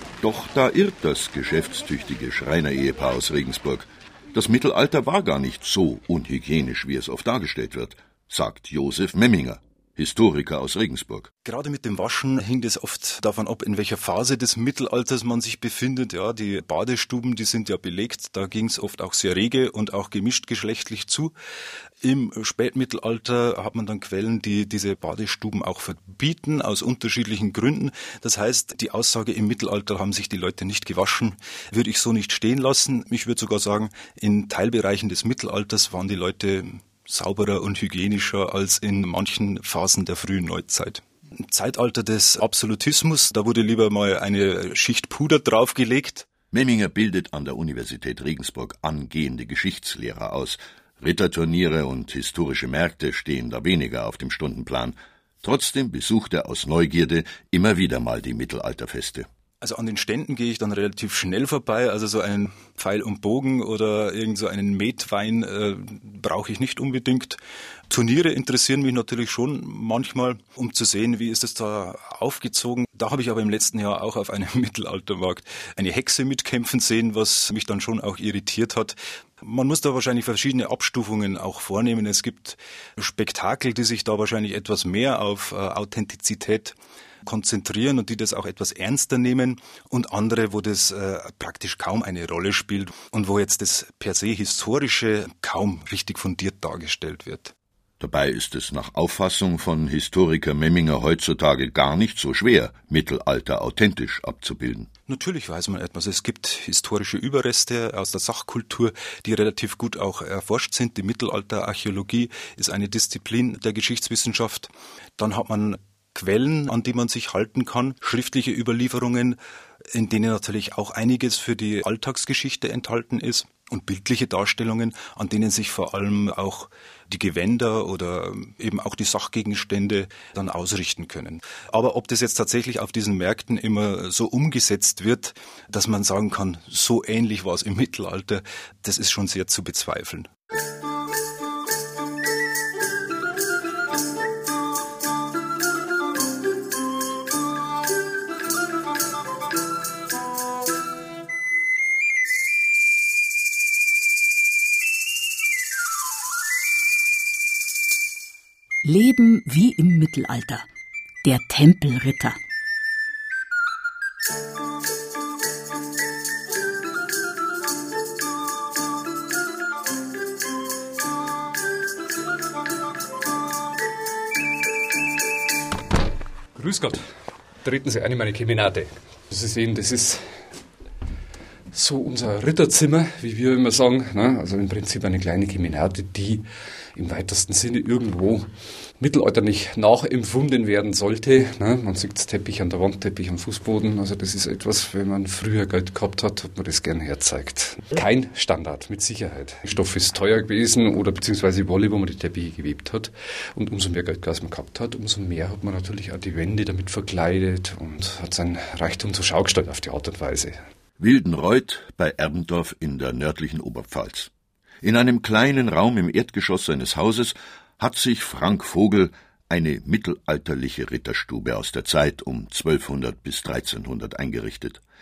Doch da irrt das geschäftstüchtige Schreiner-Ehepaar aus Regensburg. Das Mittelalter war gar nicht so unhygienisch, wie es oft dargestellt wird, sagt Josef Memminger, Historiker aus Regensburg. Gerade mit dem Waschen hängt es oft davon ab, in welcher Phase des Mittelalters man sich befindet. Ja, die Badestuben, die sind ja belegt. Da ging es oft auch sehr rege und auch gemischt geschlechtlich zu. Im Spätmittelalter hat man dann Quellen, die diese Badestuben auch verbieten, aus unterschiedlichen Gründen. Das heißt, die Aussage, im Mittelalter haben sich die Leute nicht gewaschen, würde ich so nicht stehen lassen. Ich würde sogar sagen, in Teilbereichen des Mittelalters waren die Leute sauberer und hygienischer als in manchen Phasen der frühen Neuzeit. Im Zeitalter des Absolutismus, da wurde lieber mal eine Schicht Puder draufgelegt. Memminger bildet an der Universität Regensburg angehende Geschichtslehrer aus. Ritterturniere und historische Märkte stehen da weniger auf dem Stundenplan. Trotzdem besucht er aus Neugierde immer wieder mal die Mittelalterfeste. Also an den Ständen gehe ich dann relativ schnell vorbei. Also so einen Pfeil und Bogen oder irgend so einen Metwein äh, brauche ich nicht unbedingt. Turniere interessieren mich natürlich schon manchmal, um zu sehen, wie ist es da aufgezogen. Da habe ich aber im letzten Jahr auch auf einem Mittelaltermarkt eine Hexe mitkämpfen sehen, was mich dann schon auch irritiert hat. Man muss da wahrscheinlich verschiedene Abstufungen auch vornehmen. Es gibt Spektakel, die sich da wahrscheinlich etwas mehr auf äh, Authentizität konzentrieren und die das auch etwas ernster nehmen und andere, wo das äh, praktisch kaum eine Rolle spielt und wo jetzt das per se historische kaum richtig fundiert dargestellt wird. Dabei ist es nach Auffassung von Historiker Memminger heutzutage gar nicht so schwer, Mittelalter authentisch abzubilden. Natürlich weiß man etwas. Es gibt historische Überreste aus der Sachkultur, die relativ gut auch erforscht sind. Die Mittelalterarchäologie ist eine Disziplin der Geschichtswissenschaft. Dann hat man Quellen, an die man sich halten kann, schriftliche Überlieferungen, in denen natürlich auch einiges für die Alltagsgeschichte enthalten ist und bildliche Darstellungen, an denen sich vor allem auch die Gewänder oder eben auch die Sachgegenstände dann ausrichten können. Aber ob das jetzt tatsächlich auf diesen Märkten immer so umgesetzt wird, dass man sagen kann, so ähnlich war es im Mittelalter, das ist schon sehr zu bezweifeln. Leben wie im Mittelalter. Der Tempelritter. Grüß Gott. Treten Sie ein in meine Kemenate. Sie sehen, das ist so unser Ritterzimmer, wie wir immer sagen. Ne? Also im Prinzip eine kleine Kemenate, die im weitesten Sinne irgendwo mittelalterlich nachempfunden werden sollte. Ne? Man sieht Teppich an der Wand, Teppich am Fußboden. Also das ist etwas, wenn man früher Geld gehabt hat, hat man das gern herzeigt. Kein Standard, mit Sicherheit. Stoff ist teuer gewesen oder beziehungsweise Wolle, wo man die Teppiche gewebt hat. Und umso mehr Geld man gehabt hat, umso mehr hat man natürlich auch die Wände damit verkleidet und hat sein Reichtum zur Schau gestellt auf die Art und Weise. Wildenreuth bei Erbendorf in der nördlichen Oberpfalz. In einem kleinen Raum im Erdgeschoss seines Hauses hat sich Frank Vogel eine mittelalterliche Ritterstube aus der Zeit um 1200 bis 1300 eingerichtet.